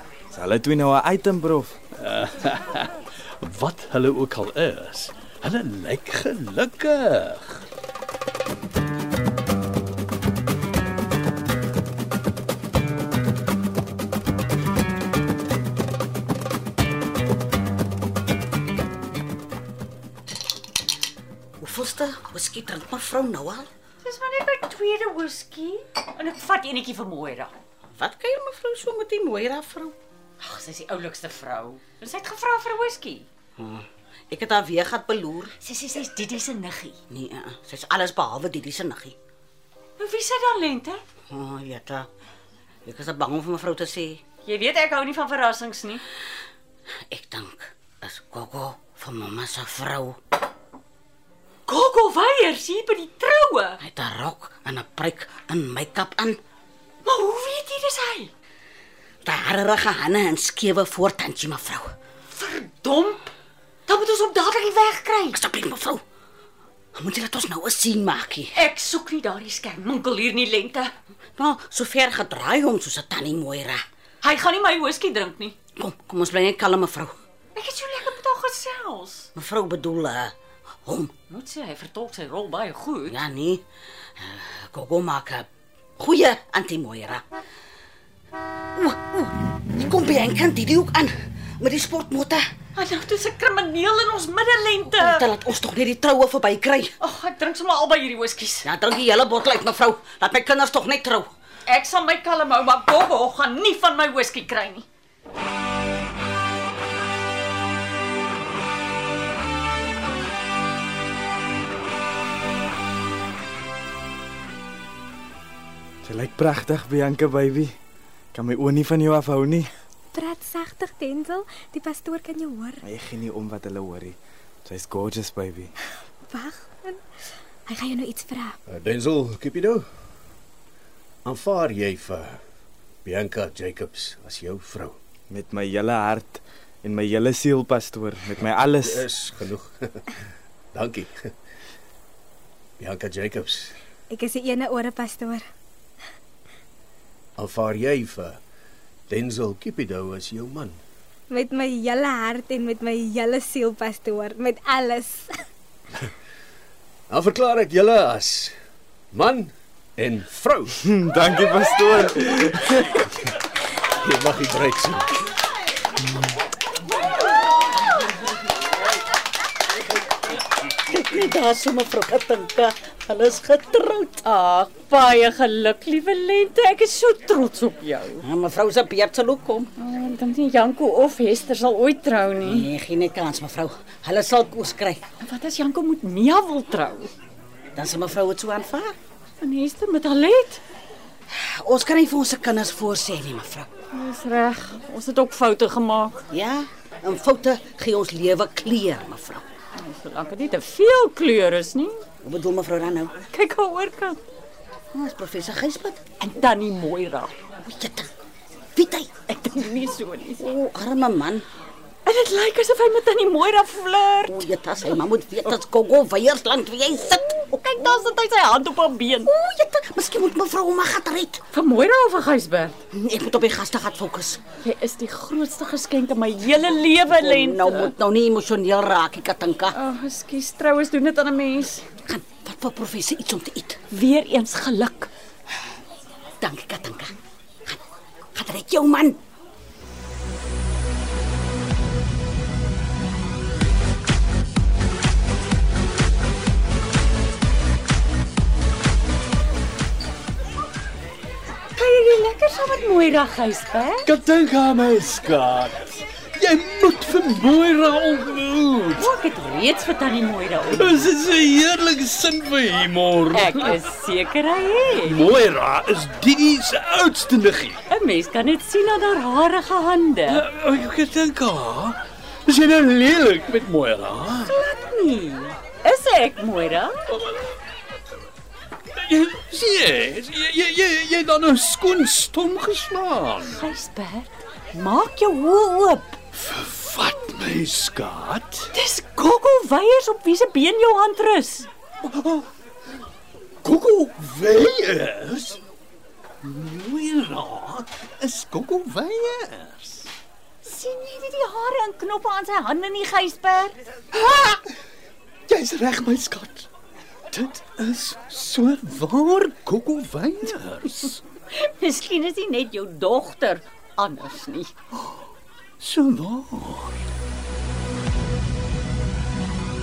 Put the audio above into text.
Is hulle twee nou 'n item prof? Wat hulle ook al is. Hulle lyk gelukkig. Hoeveelste whisky drink mevrou nou al? Dis maar net my tweede whisky en ek vat enetjie vir Moira. Wat kuier mevrou so met die mooi ra vrou? Ag, sy is die oulikste vrou. En sy het gevra vir 'n whisky. Ek het haar weer gat beloer. Sy sê sy's Didi se niggie. Nee, uh, sy's alles behalwe Didi se niggie. Maar wie sê dan lente? O, oh, jette. Ek is bang om vir mevrou te sê. Jy weet ek hou nie van verrassings nie. Ek dink is Gogo van mamma se vrou. Gogo weier sien by die troue. Hy het 'n rok en 'n pruik en make-up aan. Maar hoe weet jy dis hy? Daarerige hande en skewe voortandjie mevrou. Domp. Dan moet ons hom dadelik wegkry. Asseblief mevrou. Moet jy laat ons nou 'n sien maak hier. Ek soek nie daardie skerminkel hier nie lente. Nou, so ver gedraai hom soos 'n tannie Moira. Hy gaan nie my whisky drink nie. Kom, kom ons bly net kalm mevrou. Ek het so lekker met haar gesels. Mevrou bedoel uh, hom. Moet sê hy vertolk sy rol baie goed. Ja nee. Eh, Gogo maak 'n goeie antie Moira. Oeh, oeh. Kom by en kan dit ook aan met die sportmotor. Hy nou dis 'n krimineel in ons middelente. Dit laat ons tog net die troue verby kry. Ag, ek drink sommer albei hierdie whiskies. Ja, drink die hele bottel uit mevrou. Laat my kinders tog net trou. Ek sal my kalm hou, maar Gogo gaan nie van my whisky kry nie. Jy lyk pragtig, Bianca baby. Kan my oë nie van jou afhou nie. Praat sagtig, Denzel, die pastoor kan jou hoor. Maar ek gee nie om wat hulle hoor nie. Sy's gorgeous baby. Wag. en- Hy gaan jou nou iets vra. Denzel, Cupido. nou? Aanvaar jy vir Bianca Jacobs as jou vrou? Met my hele hart en my hele siel pastoor, met my alles. Dis genoeg. Dankie. Bianca Jacobs, Ek is die ene ore pastoor. aanvaar jy vir Denzel Cupido nou as jou man? Met my hele hart en met my hele siel pastoor, met alles. Dan verklaar ek julle as man en vrou. Dankie pastoor. Jy mag nie breek sien. Kyk net daar so mevrou Katinka. Hulle is getroud. Ag, baie geluk, liewe Lente. Ek is so trots op jou. Nou, mevrou se beurt sal ook kom. Oh, ek dink nie Janko of Hester sal ooit trou nie. Nee, geen net kans mevrou. Hulle sal kos kry. Wat as Janko moet Mia wil trou? Dan sal mevrou dit so aanvaar. En Hester met Alet? Ons kan nie vir ons se kinders voorsê nie, mevrou. Dis reg. Ons het ook foute gemaak. Ja, en foute gee ons lewe kleur, mevrou. Solank dit nie te veel kleur is nie. Wat bedoel mevrou dan nou? Kyk haar oorkant. Ons professor Gysbert. En tannie Moira. Jette. Wie hy? Ek dink nie so nie. O, arme man. En dit lyk asof hy met tannie Moira flirt. O, jette, sy mamma moet weet dat Gogo Weiersland wie hy sit. O, Kyk, daar sit hy sy hand op haar been. o jette, miskien moet mevrou hom gaan red. Vir Moira of vir Gysbert? Nee, Ek moet op die gaste gaan fokus. Jy is die grootste geskenk in my hele lewe, O, Lente. Nou moet nou nie emosioneel raak, ek katinka. Ag, oh, skus, trouens doen dit aan 'n mens. Gaan, wat vir professor iets om te eet. Weereens geluk. Dankie katinka. Gaan, gaan red jou man. Kan jy lekker saam met Moira Gysbert? Ek dink aan my skat. Jy moet vir Moira ontmoet. Ek het reeds vir tannie Moira op. Dis is 'n heerlike sin vir humor. Ek is seker hy het. Moira is Didi se oudste niggie. 'n Mens kan net sien aan haar harige hande. Uh, Ek dink haar. Is jy nou lelik met Moira? Nee. Is ek Moira? Jy sien, jy jy jy- jy het dan nou skoon stom geslaan. Gysbert, maak jou hoë oop. Vat my skat. Dis Gogo Weyers op wie se been jou hand rus. Gogo Weyers. Moira is Gogo Weyers. sien jy nie die hare en knoppe aan sy hande nie, Gysbert? Jy's reg my skat. Dit is so waar Gogo Weyers. Miskien is hy net jou dogter anders nie. So waar.